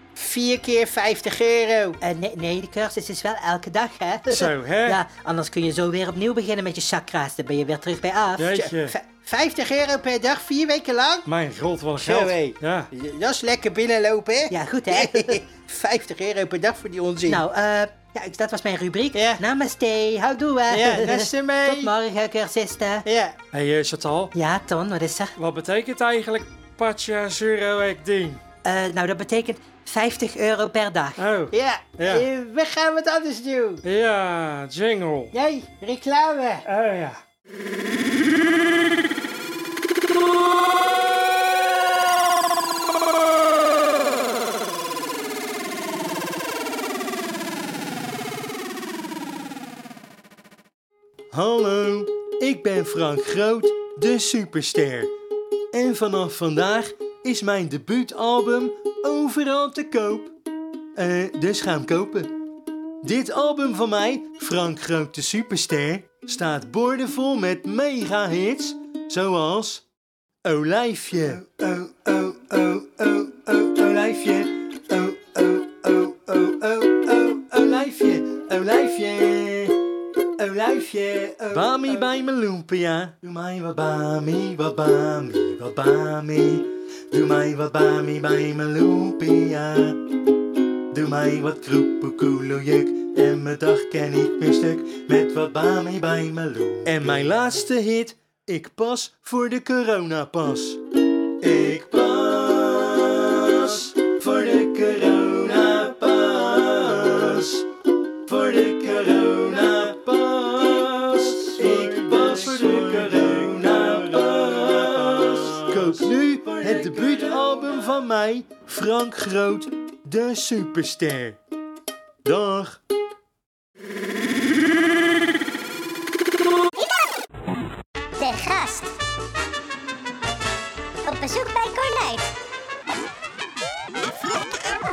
4 keer 50 euro. eh, nee, nee, de cursus is wel elke dag, hè? Zo, hè? Ja, anders kun je zo weer opnieuw beginnen met je chakra's. Dan ben je weer terug bij af. Jeetje. V- 50 euro per dag, 4 weken lang? Mijn god, wat een Zo, hé. geld. Ja. Dat is lekker binnenlopen, hè? Ja, goed, hè? 50 euro per dag voor die onzin. Nou, eh, ja, ik- dat was mijn rubriek. Ja. Namaste, houdoe. hè. Ja, namaste, mei. Tot morgen, cursisten. Ja, Hé, eh, Chantal, Ja, Ton, wat is er? wat betekent eigenlijk Pacha Zero Ek Ding? Eh, nou, dat betekent 50 euro per dag. Oh, ja. Ja. Eh, we gaan wat anders doen. ja, jingle. Nee, reclame. Oh ja. Hallo, ik ben Frank Groot, de superster. En vanaf vandaag is mijn debuutalbum overal te koop. Eh, dus ga hem kopen. Dit album van mij, Frank Groot de Superster, staat boordevol met mega-hits zoals... Olijfje. Oh, oh, oh, oh, oh, olijfje. Oh, oh, oh, oh, oh, oh, olijfje. Olijfje. Olijfje, oh, Bami bij mijn lumpia. Doe mij wat bami, wat bami, wat bami. Doe mij wat bami bij mijn lumpia. Doe mij wat kroepoekoelojuk. En mijn dag ken ik meer stuk. Met wat bami bij mijn lumpia. En mijn laatste hit. Ik pas voor de coronapas. Ik pas voor de coronapas. Voor de coronapas. Ik pas voor de coronapas. Koop nu het debuutalbum van mij, Frank Groot, de superster. Dag. De gast. Op bezoek bij Cornijt.